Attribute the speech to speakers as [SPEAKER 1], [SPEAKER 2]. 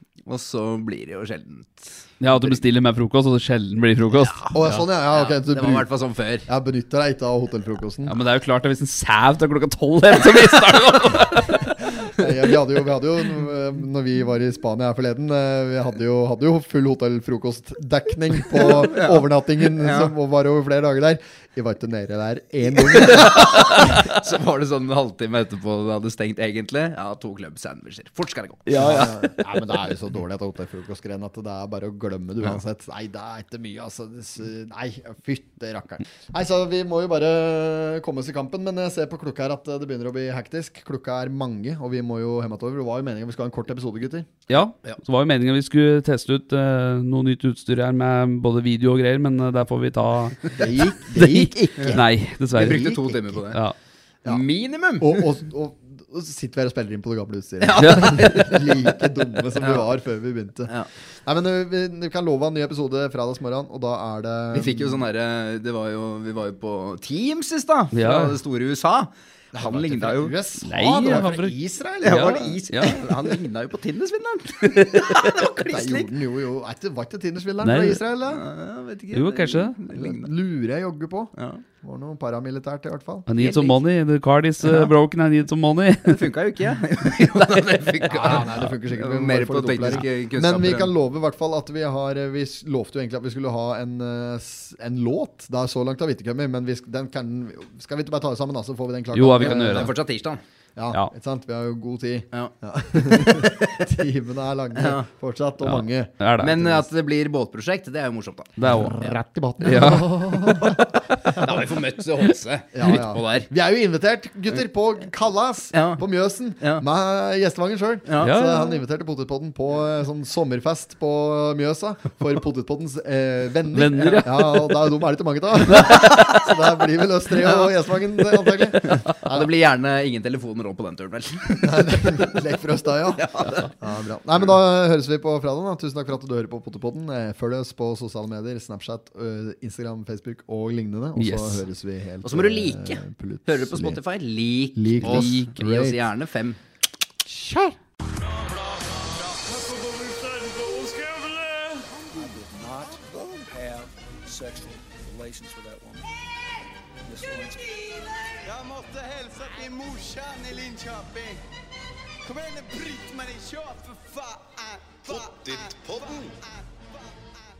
[SPEAKER 1] Og så blir det jo sjeldent.
[SPEAKER 2] Ja, at du bestiller med frokost, og det sjelden blir frokost.
[SPEAKER 3] Å, ja, sånn, ja. ja, ok,
[SPEAKER 1] det
[SPEAKER 3] så
[SPEAKER 1] var i
[SPEAKER 3] bruk-
[SPEAKER 1] hvert fall sånn før.
[SPEAKER 3] Jeg benytter deg ikke av hotellfrokosten.
[SPEAKER 2] Ja, Men det er jo klart at hvis en sau tar klokka tolv her, så mister han jo
[SPEAKER 3] Ja, vi, hadde jo, vi hadde jo, eh, når vi var i Spania her forleden, eh, vi hadde jo, hadde jo full hotellfrokostdekning på overnattingen, som var over flere dager der. Vi var ikke nede der én gang.
[SPEAKER 1] Så var det sånn en halvtime etterpå det hadde stengt egentlig. Ja, to club sandwicher. Fort skal det gå.
[SPEAKER 3] Ja, ja. men det er jo så dårlig at hotellfrokostgreiene at det er bare å glemme det uansett. Nei, det er ikke mye, altså. Det s- Nei, fytte rakkeren. Nei, så vi må jo bare komme oss i kampen, men jeg ser på klokka her at det begynner å bli hektisk. Klokka er mange, og vi må jo hjemover. Det var jo meningen vi skulle ha en kort episode, gutter.
[SPEAKER 2] Ja, så var jo meningen vi skulle teste ut eh, noe nytt utstyr her med både video og greier, men eh, der får vi ta
[SPEAKER 3] Det gikk, det gikk ikke.
[SPEAKER 2] Nei,
[SPEAKER 1] Vi
[SPEAKER 2] dessverre.
[SPEAKER 1] brukte to timer på det.
[SPEAKER 2] Ja.
[SPEAKER 1] Minimum!
[SPEAKER 3] Og, og, og, og sitter vi her og spiller inn på det gamle utstyret. like dumme som vi var før vi begynte.
[SPEAKER 1] Ja.
[SPEAKER 3] Nei, men ø, vi, vi kan love en ny episode fredagsmorgen, og da er det
[SPEAKER 1] Vi fikk jo sånn derre det var jo- Vi var jo på Teams i stad, fra
[SPEAKER 2] Ja.
[SPEAKER 1] det store USA. Han ligna jo
[SPEAKER 3] USA?
[SPEAKER 2] Nei,
[SPEAKER 3] Ah, det
[SPEAKER 2] han
[SPEAKER 3] var
[SPEAKER 2] var
[SPEAKER 3] fra
[SPEAKER 2] fra-
[SPEAKER 3] Israel?
[SPEAKER 1] Ja,
[SPEAKER 3] eller?
[SPEAKER 1] var det is?
[SPEAKER 2] Ja.
[SPEAKER 1] Han ligna jo på Tindersvindleren! det var
[SPEAKER 3] Nei,
[SPEAKER 1] kliss
[SPEAKER 3] gjorde
[SPEAKER 1] lik!
[SPEAKER 3] den jo, jo. Er ikke- Var ikke Tindersvilleren
[SPEAKER 2] Nei.
[SPEAKER 3] fra Israel, da?
[SPEAKER 1] Ja, vet ikke.
[SPEAKER 2] Jo, kanskje det.
[SPEAKER 3] Lurer jeg jogger på.
[SPEAKER 1] Ja.
[SPEAKER 3] Var noe paramilitært, i hvert fall.
[SPEAKER 2] I need some money. The card is uh, broken. I need some money.
[SPEAKER 1] Det funka jo ikke. Jo, da, det funka.
[SPEAKER 3] Ja, Ah, nei, det funker sikkert.
[SPEAKER 1] Det var
[SPEAKER 3] men
[SPEAKER 1] mer
[SPEAKER 3] bare for
[SPEAKER 1] på
[SPEAKER 3] litt opplæring.
[SPEAKER 1] tekniske kunnskaper
[SPEAKER 3] Men vi
[SPEAKER 1] enn-
[SPEAKER 3] kan love i hvert fall at vi har eh, Vi s- lovte jo egentlig at vi skulle ha en, eh, s- en låt. Det er så langt har vi ikke kommet, men vi, sk- den kan, skal vi ikke bare ta det sammen, da? Så får vi den klart.
[SPEAKER 2] Jo,
[SPEAKER 3] da.
[SPEAKER 2] vi kan
[SPEAKER 3] Eh,
[SPEAKER 2] gjøre
[SPEAKER 1] Det
[SPEAKER 2] det.
[SPEAKER 1] er fortsatt tirsdag.
[SPEAKER 3] Ja,
[SPEAKER 2] Ja.
[SPEAKER 3] ikke sant? Vi har jo god tid.
[SPEAKER 1] Ja.
[SPEAKER 3] Timene er lange
[SPEAKER 1] Ja.
[SPEAKER 3] fortsatt, og mange.
[SPEAKER 2] Det er det.
[SPEAKER 1] Men at det blir båtprosjekt, det er jo morsomt, da.
[SPEAKER 2] det er også.
[SPEAKER 3] Rett i båten.
[SPEAKER 2] Ja.
[SPEAKER 1] Da har vi fått møtt Holse
[SPEAKER 3] Ja, ja.
[SPEAKER 1] utpå der.
[SPEAKER 3] Vi er jo invitert, gutter, på Kallas
[SPEAKER 1] Ja.
[SPEAKER 3] på Mjøsen.
[SPEAKER 1] Ja.
[SPEAKER 3] Med gjestevangen sjøl.
[SPEAKER 1] Ja.
[SPEAKER 2] Ja,
[SPEAKER 3] Så
[SPEAKER 2] ja, ja.
[SPEAKER 3] han inviterte Potetpodden på eh, sånn sommerfest på Mjøsa. For Potetpoddens eh, venner.
[SPEAKER 2] Venner,
[SPEAKER 3] ja. og da, dem er det ikke mange av. Så da blir vel oss tre og gjestevangen, eh, antagelig.
[SPEAKER 1] Ja, det blir gjerne ingen telefoner òg på den turen, vel.
[SPEAKER 3] Lek for oss da, ja. ja bra. Nei, men Da høres vi på fredag. da Tusen takk for at du hører på Potetpodden. Eh, Følg oss på sosiale medier. Snapchat, ø, Instagram, Facebook og lignende. Og så
[SPEAKER 2] Yes.
[SPEAKER 3] høres vi helt
[SPEAKER 1] Og så må du
[SPEAKER 3] eh,
[SPEAKER 1] like.
[SPEAKER 3] plutselig.
[SPEAKER 1] Hører du på Spotify, lik,
[SPEAKER 3] Lik
[SPEAKER 1] oss.
[SPEAKER 3] oss.
[SPEAKER 1] Gi oss gjerne fem.
[SPEAKER 4] You did not have sexual relations with that woman. Miss Lewinsky.
[SPEAKER 5] Jag måste hälsa till morsan i Linköping. Kom igen nu Britt-Marie, kör för fan! Fa-